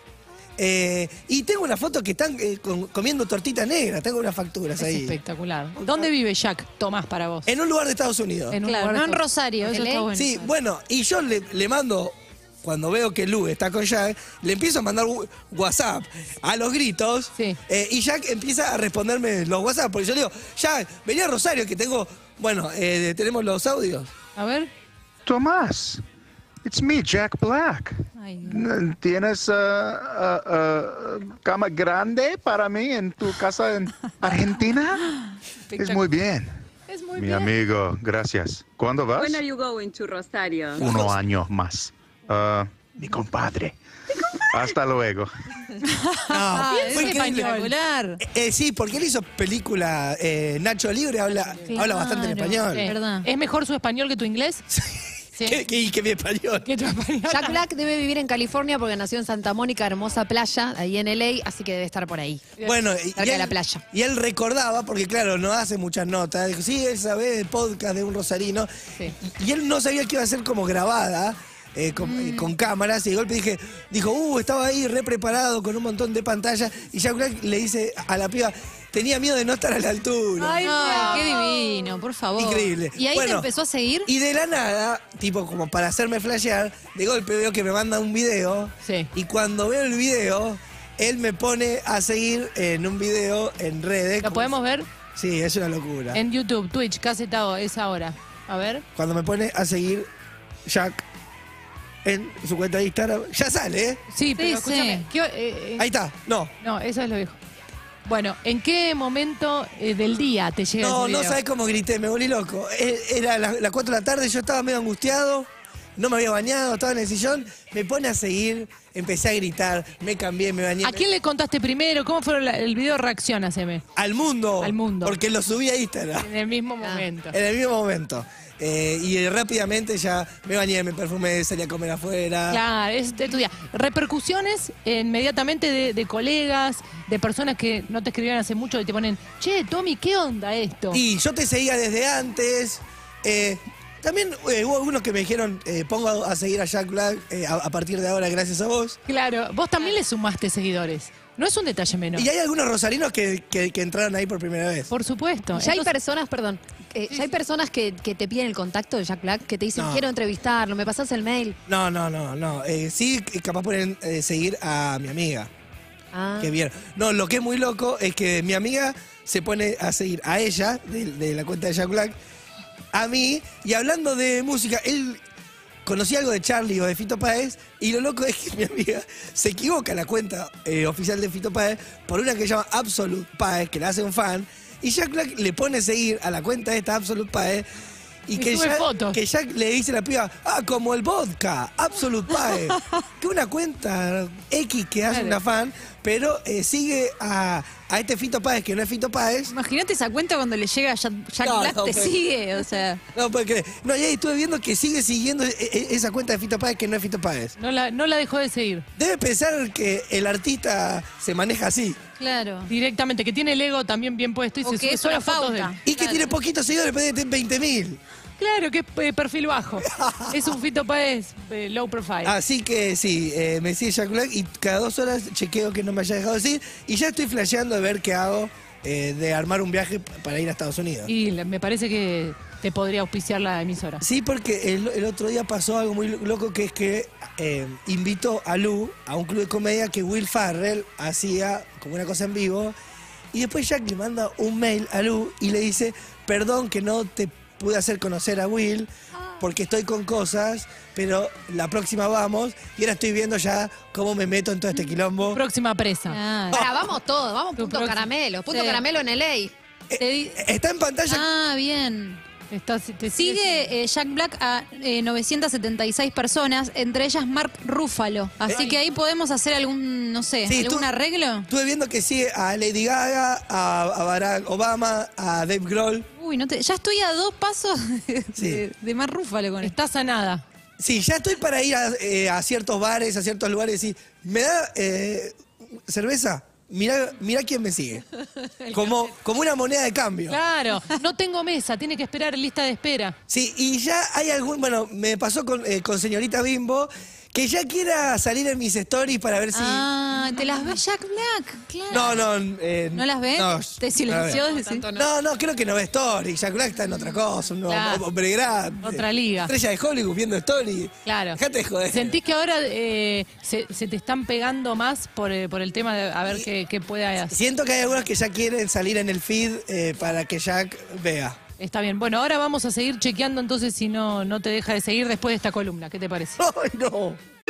Eh, y tengo una foto que están eh, com- comiendo tortita negra, tengo unas facturas Es ahí. espectacular. ¿Dónde vive Jack Tomás para vos? En un lugar de Estados Unidos. En un Claro, lugar no de en todo. Rosario, eso ¿En está ley? bueno. Sí, bueno, y yo le, le mando, cuando veo que Lu está con Jack, le empiezo a mandar wa- WhatsApp a los gritos. Sí. eh, y Jack empieza a responderme los WhatsApp, porque yo le digo, Jack, vení a Rosario, que tengo, bueno, eh, tenemos los audios. A ver. Tomás, it's me, Jack Black. Ay, Dios. ¿Tienes ah, ah, ah, cama grande para mí en tu casa en Argentina? Es muy bien. Es muy Mi bien. amigo, gracias. ¿Cuándo vas? When are you going to Rosario? Uno año más. Ah, mi compadre. Hasta luego. No, Ah, es fue increíble. espectacular. Eh, sí, porque él hizo película eh, Nacho Libre, habla, habla bastante en Claro, español. sí. Verdad. ¿Es mejor su español que tu inglés? Sí. Que, que- que mi español. ¿Qué tu español? Jack Black debe vivir en California porque nació en Santa Mónica, hermosa playa, ahí en LA, así que debe estar por ahí. Bueno, y, Cerca y de él, la playa. y él recordaba, porque claro, no hace muchas notas, dijo, sí, él sabe el podcast de un rosarino, Sí. y, y él no sabía que iba a ser como grabada, eh, con, Mm. eh, con cámaras y de golpe dije, dijo, uh, estaba ahí re preparado con un montón de pantallas y Jack Black le dice a la piba, tenía miedo de no estar a la altura. Ay, qué divino, por favor. Increíble. Y ahí te Bueno, empezó a seguir. Y de la nada, tipo como para hacerme flashear, de golpe veo que me manda un video. Sí. Y cuando veo el video, él me pone a seguir en un video en redes. Lo como- podemos ver Sí, es una locura. en YouTube, Twitch, Casetao, es ahora. A ver. Cuando me pone a seguir Jack en su cuenta de Instagram, ya sale, ¿eh? Sí, pero sí. escúchame. ¿qué- eh, eh, Ahí está, no. no, eso es lo viejo. Bueno, ¿en qué momento eh, del día te llega No, ese no video? sabes cómo grité, me volví loco. Eh, Era las las 4 de la tarde, yo estaba medio angustiado, no me había bañado, estaba en el sillón, me pone a seguir, empecé a gritar, me cambié, me bañé. ¿A quién le contaste primero? ¿Cómo fue la- el video reacción, haceme? Al mundo. Al mundo. Porque lo subí a Instagram. En el mismo momento. En el mismo momento. Eh, y eh, rápidamente ya me bañé, me perfumé, salí a comer afuera. Claro, es de tu día. Repercusiones eh, inmediatamente de, de colegas, de personas que no te escribieron hace mucho y te ponen, che, Tommy, ¿qué onda esto? Y yo te seguía desde antes. eh, también eh, hubo algunos que me dijeron, eh, pongo a, a seguir a Jack Black eh, a, a partir de ahora gracias a vos. Claro, vos también le sumaste seguidores. No es un detalle menor. Y hay algunos rosarinos que, que- que entraron ahí por primera vez. Por supuesto. Ya hay Entonces, personas, perdón, eh, ya hay personas que, que te piden el contacto de Jack Black, que te dicen, No. quiero entrevistarlo, me pasas el mail. No, no, no, no. Eh, sí, capaz pueden eh, seguir a mi amiga. Ah. Qué bien. No, lo que es muy loco es que mi amiga se pone a seguir a ella, de, de la cuenta de Jack Black, a mí, y hablando de música, él conocía algo de Charlie o de Fito Páez, y lo loco es que mi amiga se equivoca en la cuenta eh, oficial de Fito Páez por una que se llama Absolute Páez, que la hace un fan, y Jack Black le pone seguir a la cuenta de esta Absolute Páez. Y, Y que, sube Jack, fotos. que Jack le dice a la piba, ah, como el vodka, Absolute Páez. que una cuenta X que hace Claro. una fan, pero eh, sigue a, a este Fito Páez, que no es Fito Páez. Imagínate esa cuenta cuando le llega Jack, Jack No, Black, no, te pero- sigue, o sea. No, porque no, y ahí estuve viendo que sigue siguiendo e- e- esa cuenta de Fito Páez que no es Fito Páez. no, la, no la dejó de seguir Debe pensar que el artista se maneja así. Claro. directamente, que tiene el ego también bien puesto y O se que sube es solo una fotos de pauta. él. Y que tiene poquitos seguidores, pero debe tener 20 mil. Claro, que es eh, perfil bajo. es un Fito Paez eh, low profile. Así que Ah, sí, eh, me sigue Jack Black y cada dos horas chequeo que no me haya dejado decir. Y ya estoy flasheando de ver qué hago eh, de armar un viaje p- para ir a Estados Unidos. Y la- me parece que te podría auspiciar la emisora. Sí, porque el, el otro día pasó algo muy lo- loco que es que eh, invitó a Lu a un club de comedia que Will Farrell hacía como una cosa en vivo. Y después Jack le manda un mail a Lu y le dice, perdón que no te pude hacer conocer a Will porque estoy con cosas, pero la próxima vamos y ahora estoy viendo ya cómo me meto en todo este quilombo. Próxima presa. Ah, Pará, vamos todos, vamos punto próximo- caramelo, punto Sí. caramelo en LA. te di- Está en pantalla ah, bien. Estás- te Sigue eh, Jack Black a eh, 976 personas, entre ellas Mark Ruffalo. Así que ahí podemos hacer algún, no sé, Sí, algún tú- Ah. arreglo. Estuve viendo que sigue a Lady Gaga, a, a Barack Obama, a Dave Grohl. Uy, no te, ya estoy a dos pasos de, Sí. de- de Mark Ruffalo con esto. Está sanada. Sí, ya estoy para ir a, eh, a ciertos bares, a ciertos lugares y decir, ¿me da eh, cerveza? Mirá, mirá quién me sigue. Como, como una moneda de cambio. Claro, no tengo mesa, tiene que esperar lista de espera. Sí, y ya hay algún, bueno, me pasó con, eh, con señorita Bimbo, que ya quiera salir en mis stories para ver si... Ah, te las ve Jack Black, claro. No, no. eh, ¿No las ve? no, ¿Te silenció? no las Sí. veo. No, no, creo que no ve stories. Jack Black está en otra cosa, un nuevo Claro. hombre grande. Otra liga. Estrella de Hollywood viendo stories. Claro. Dejate de joder. ¿Sentís que ahora eh, se, se te están pegando más por, eh, por el tema de a ver qué, qué puede hacer? Siento que hay algunos que ya quieren salir en el feed eh, para que Jack vea. Está bien. Bueno, ahora vamos a seguir chequeando entonces si no, no te deja de seguir después de esta columna. ¿Qué te parece? ¡Ay, no!